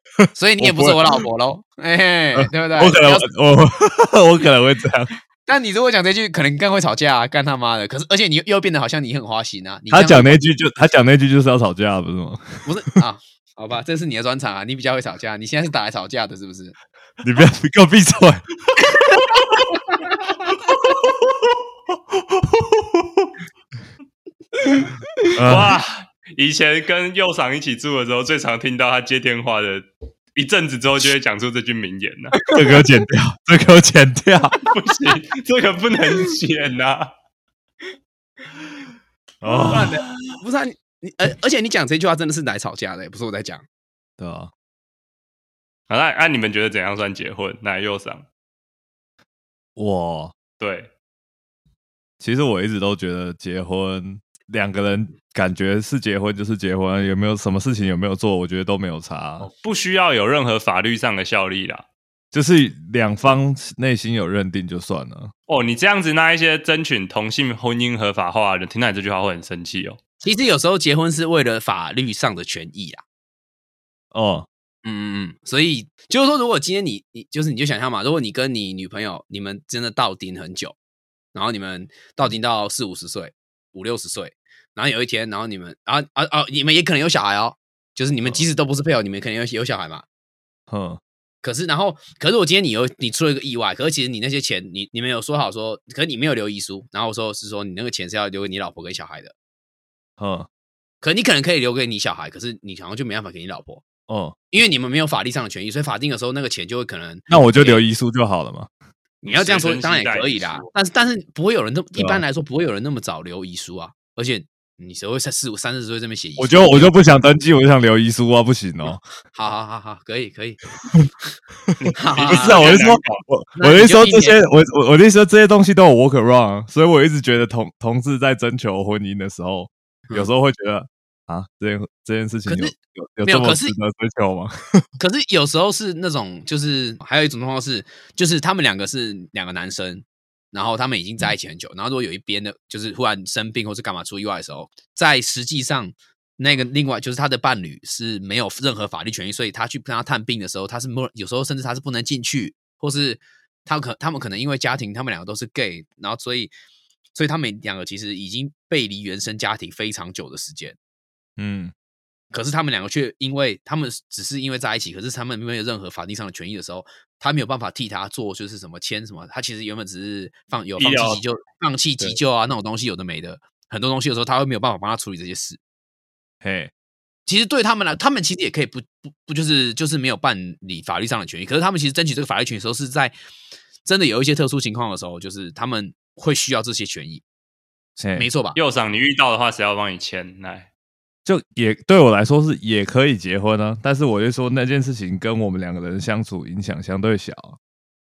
所以你也我不不会是呃我老婆喽， 哎、嘿，对不对？我可能要我 我可能会这样。但你如果讲这句，可能更会吵架、啊，干他妈的！可是，而且你又又变得好像你很花心啊。你这他样讲那句就他讲那句就是要吵架，不是吗？不是啊？好吧，这是你的专长啊，你比较会吵架，你现在是打来吵架的，是不是？你不要你给我闭嘴！ 哇，哇，以前跟右赏一起住的时候，最常听到他接电话的，一阵子之后就会讲出这句名言呢、这给我剪掉，这给我剪 掉。不行，这个不能剪啊呐、哦，不是啊，你你而而且你讲这句话真的是来吵架的，不是我在讲。对啊， 好那那、你们觉得怎样算结婚？哪右赏？我对，其实我一直都觉得结婚两个人感觉是结婚就是结婚，有没有什么事情有没有做，我觉得都没有差，不需要有任何法律上的效力啦。就是两方内心有认定就算了。哦，你这样子，那一些争取同性婚姻合法化的人，听到你这句话会很生气哦。其实有时候结婚是为了法律上的权益啊。哦，嗯嗯嗯，所以就是说，如果今天你你就是你就想象嘛，如果你跟你女朋友你们真的到顶很久，然后你们到顶到四五十岁、五六十岁，然后有一天，然后你们啊啊啊，你们也可能有小孩哦，就是你们即使都不是配偶，你们可能有有小孩嘛。哼，可是，然后，可是我今天你有你出了一个意外，可是其实你那些钱，你你们有说好说，可是你没有留遗书，然后我说是说你那个钱是要留给你老婆跟小孩的，哼，可你可能可以留给你小孩，可是你好像就没办法给你老婆，哦，因为你们没有法律上的权益，所以法定的时候那个钱就会可能那我就留遗书就好了嘛。你要这样说随身当然携也带可以遗啦书，但是但是不会有人这么一对啊般来说不会有人那么早留遗书啊，而且你谁会在四五三十岁这边写遗书？我就我就不想登记，我就想留遗书啊，不行哦。好好好好，可以可 以，不是啊，我是说，我那我你是就说一这年些，我我我的意思说这些东西都有 work around，所以我一直觉得同同志在征求婚姻的时候，嗯有时候会觉得啊，这件这件事情可有是有有没有这么可是值得追求吗？ 可是有时候是那种，就是还有一种状况是，就是他们两个是两个男生，然后他们已经在一起很久，然后如果有一边的，就是忽然生病或是干嘛出意外的时候，在实际上那个另外就是他的伴侣是没有任何法律权益，所以他去跟他探病的时候，他是没有有时候甚至他是不能进去，或是他可他们可能因为家庭，他们两个都是 gay，然后所以所以他们两个其实已经背离原生家庭非常久的时间。嗯，可是他们两个却因为他们只是因为在一起，可是他们没有任何法定上的权益的时候，他没有办法替他做，就是什么签什么，他其实原本只是放有医放疗弃急救、放弃急救啊那种东西，有的没的，很多东西有时候他会没有办法帮他处理这些事。嘿，其实对他们来，他们其实也可以不不不就是就是没有办理法律上的权益，可是他们其实争取这个法律权益的时候，是在真的有一些特殊情况的时候，就是他们会需要这些权益，嘿没错吧？右赏你遇到的话，谁要帮你签？来，就也对我来说是也可以结婚啊，但是我就说那件事情跟我们两个人相处影响相对小啊、